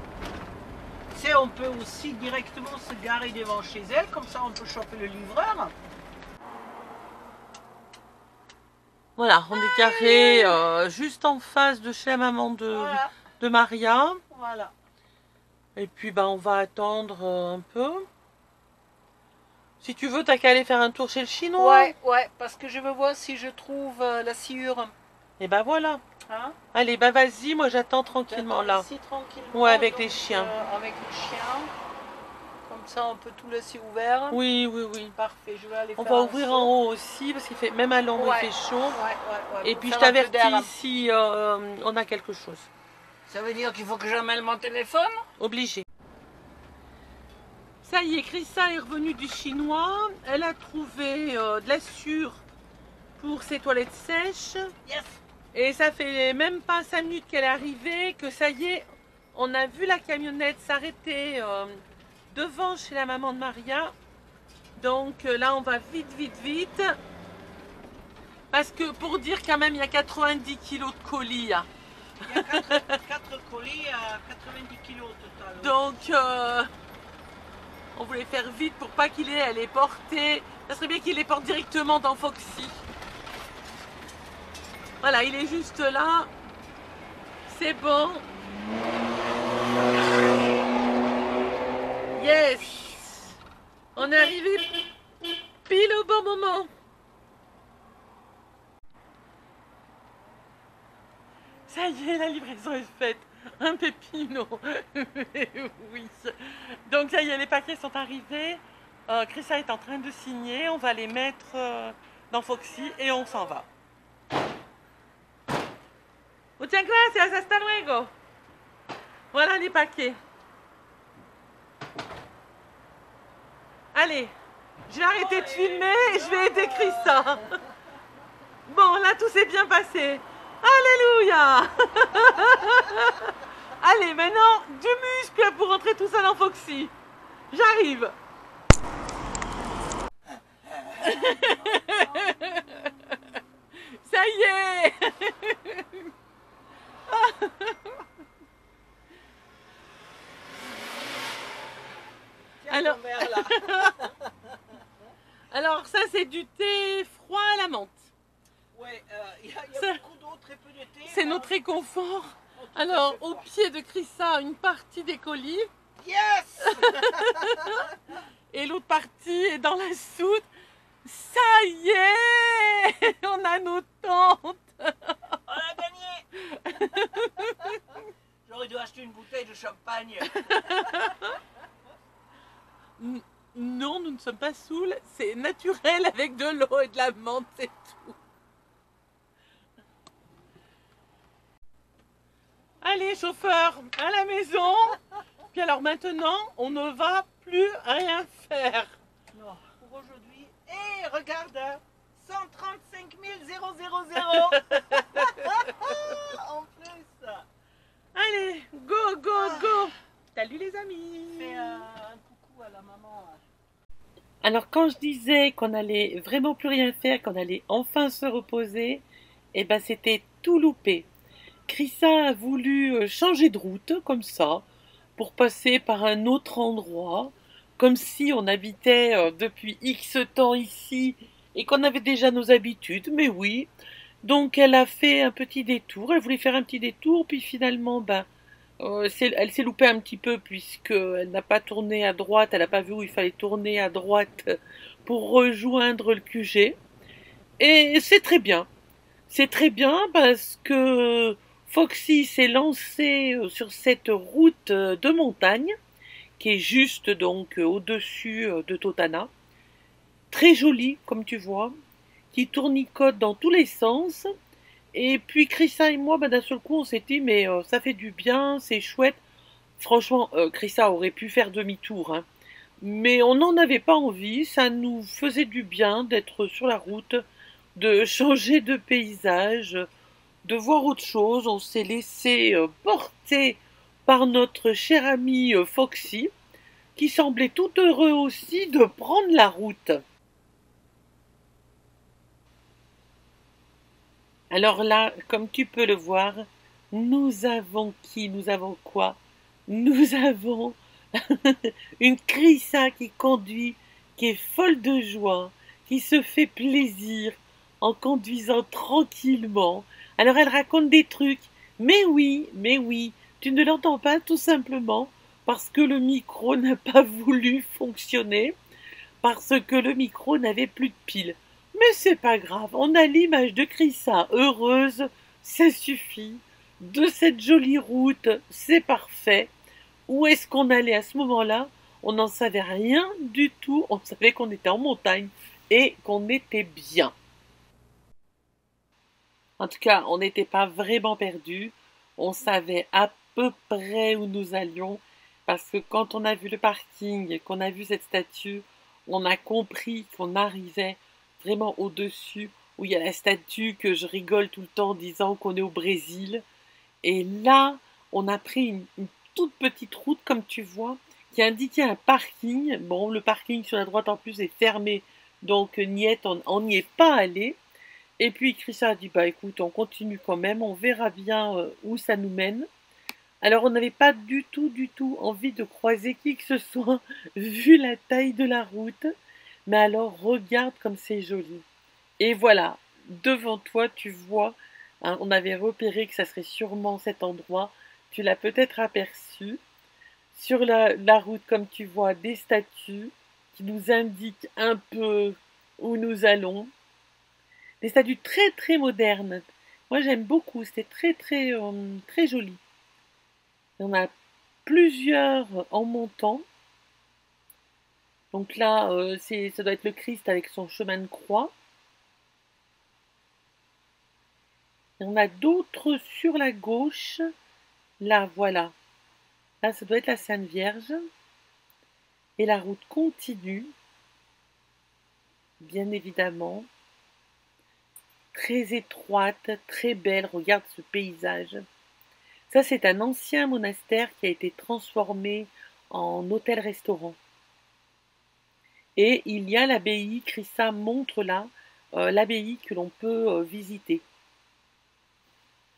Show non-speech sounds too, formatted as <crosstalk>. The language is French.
Tu sais, on peut aussi directement se garer devant chez elle, comme ça on peut choper le livreur. Voilà, on est garé euh, juste en face de chez la maman de, Voilà, de Maria. voilà. Et puis bah on va attendre euh, un peu. Si tu veux, t'as qu'à aller faire un tour chez le chinois. Ouais, ouais, parce que je veux voir si je trouve euh, la sciure. Et bah voilà. Hein Allez, bah vas-y, moi j'attends tranquillement là. Ici, tranquillement. Ouais, avec donc, les chiens. euh, avec les chiens. Comme ça, on peut tout laisser ouvert. Oui, oui, oui. Parfait, je vais aller On faire va ouvrir saut. en haut aussi parce qu'il fait même à l'ombre Ouais. il fait chaud. Ouais, ouais, ouais, Et puis je t'avertis si euh, on a quelque chose. Ça veut dire qu'il faut que j'amène mon téléphone? Obligé. Ça y est, Chrissa est revenue du chinois. Elle a trouvé euh, de la sûre pour ses toilettes sèches. Yes Et ça fait même pas 5 minutes qu'elle est arrivée que ça y est, on a vu la camionnette s'arrêter euh, devant chez la maman de Maria. Donc euh, là, on va vite, vite, vite. Parce que pour dire quand même, il y a 90 kilos de colis. hein. Il y a 4, colis à 90 kilos au total. Donc, euh, on voulait faire vite pour pas qu'il ait à les porter. Ça serait bien qu'il les porte directement dans Foxy. Voilà, il est juste là. C'est bon. Yes On est arrivé pile au bon moment. Ça y est, la livraison est faite. Un pépino. <laughs> oui. Donc ça y est, les paquets sont arrivés. Euh, Chrissa est en train de signer. On va les mettre euh, dans Foxy et on s'en va. Muchas gracias, hasta luego. Voilà les paquets. Allez, je vais arrêter de filmer et je vais aider Chrissa. <laughs> Bon, là tout s'est bien passé. Alléluia <laughs> Allez, maintenant, du muscle pour rentrer tout ça dans Foxy. J'arrive. <laughs> ça y est Tiens Alors- là. <laughs> Alors ça, c'est du thé froid à la menthe. Ouais, euh, il y a, il y a Ça- beaucoup d'eau, très peu de thé. C'est hein. notre réconfort. Oh, Alors, au pied de Chrissa, une partie des colis Yes <laughs> et l'autre partie est dans la soute. Ça y est <laughs> On a nos tentes J'aurais dû acheter une bouteille de champagne. Non, nous ne sommes pas saouls. C'est naturel avec de l'eau et de la menthe, c'est tout. Allez, chauffeur, à la maison. Puis alors maintenant, on ne va plus rien faire. Non, pour aujourd'hui. Et regarde, hein, 135 000 En plus Allez, go, go, go. Salut les amis. Fais euh, un coucou à la maman. Alors quand je disais qu'on allait vraiment plus rien faire, qu'on allait enfin se reposer, eh ben c'était tout loupé. Chrissa a voulu euh, changer de route comme ça, pour passer par un autre endroit, comme si on habitait euh, depuis X temps ici et qu'on avait déjà nos habitudes, mais oui. Donc elle a fait un petit détour, elle voulait faire un petit détour, puis finalement, ben, euh, elle s'est loupée un petit peu puisqu'elle n'a pas tourné à droite, elle n'a pas vu où il fallait tourner à droite pour rejoindre le QG. Et c'est très bien. C'est très bien parce que Foxy s'est lancé euh, sur cette route euh, de montagne qui est juste donc au-dessus de Totana. Très jolie, comme tu vois, qui tournicote dans tous les sens. Et puis Chrissa et moi, bah, d'un seul coup, on s'est dit, mais euh, ça fait du bien, c'est chouette. Franchement, euh, Chrissa aurait pu faire demi-tour, hein. mais on n'en avait pas envie. Ça nous faisait du bien d'être sur la route, de <laughs> changer de paysage, de voir autre chose. On s'est laissé euh, porter par notre cher ami Foxy, qui semblait tout heureux aussi de prendre la route. Alors là, comme tu peux le voir, nous avons qui Nous avons quoi? Nous <laughs> avons <laughs> une Crissa qui conduit, qui est folle de joie, qui se fait plaisir en conduisant tranquillement. Alors elle raconte des trucs. Mais oui, mais oui, tu ne l'entends pas tout simplement parce que le micro <laughs> n'a pas voulu fonctionner, parce que le micro n'avait plus de piles. Mais c'est pas grave, on a l'image de Crissa heureuse, ça suffit. De cette jolie route, c'est parfait. Où est-ce qu'on allait à ce moment-là? On n'en savait rien du tout, on savait qu'on était en montagne et qu'on était bien. En tout cas, on n'était pas vraiment perdu. On savait à peu près où nous allions parce que quand on a vu le parking, qu'on a vu cette statue, on a compris qu'on arrivait vraiment au-dessus où il y a la statue que je rigole tout le temps en disant qu'on est au Brésil. Et là, on a pris une, toute petite route, comme tu vois, qui indiquait un parking. Bon, le parking sur la droite en plus est fermé, donc niette, on n'y est pas allé. Et puis Christian a dit bah écoute, on continue quand même, on verra bien euh, où ça nous mène. Alors on n'avait pas du tout, du tout envie de croiser qui que ce soit, <laughs> vu la taille de la route. Mais alors regarde comme c'est joli. Et voilà, devant toi tu vois, hein, on avait repéré que ça serait sûrement cet endroit. Tu l'as peut-être aperçu. Sur la, route, comme tu vois, des statues qui nous indiquent un peu où nous allons des statues très très modernes. Moi j'aime beaucoup, c'était très très euh, très joli. Il y en a plusieurs en montant. Donc là, euh, ça doit être le Christ avec son chemin de croix. Il y a d'autres sur la gauche. Là, voilà. Là, ça doit être la Sainte Vierge. Et la route continue, bien évidemment très étroite, très belle. Regarde ce paysage. Ça, c'est un ancien monastère qui a été transformé en hôtel-restaurant. Et il y a l'abbaye, Chrissa montre là euh, l'abbaye que l'on peut euh, visiter.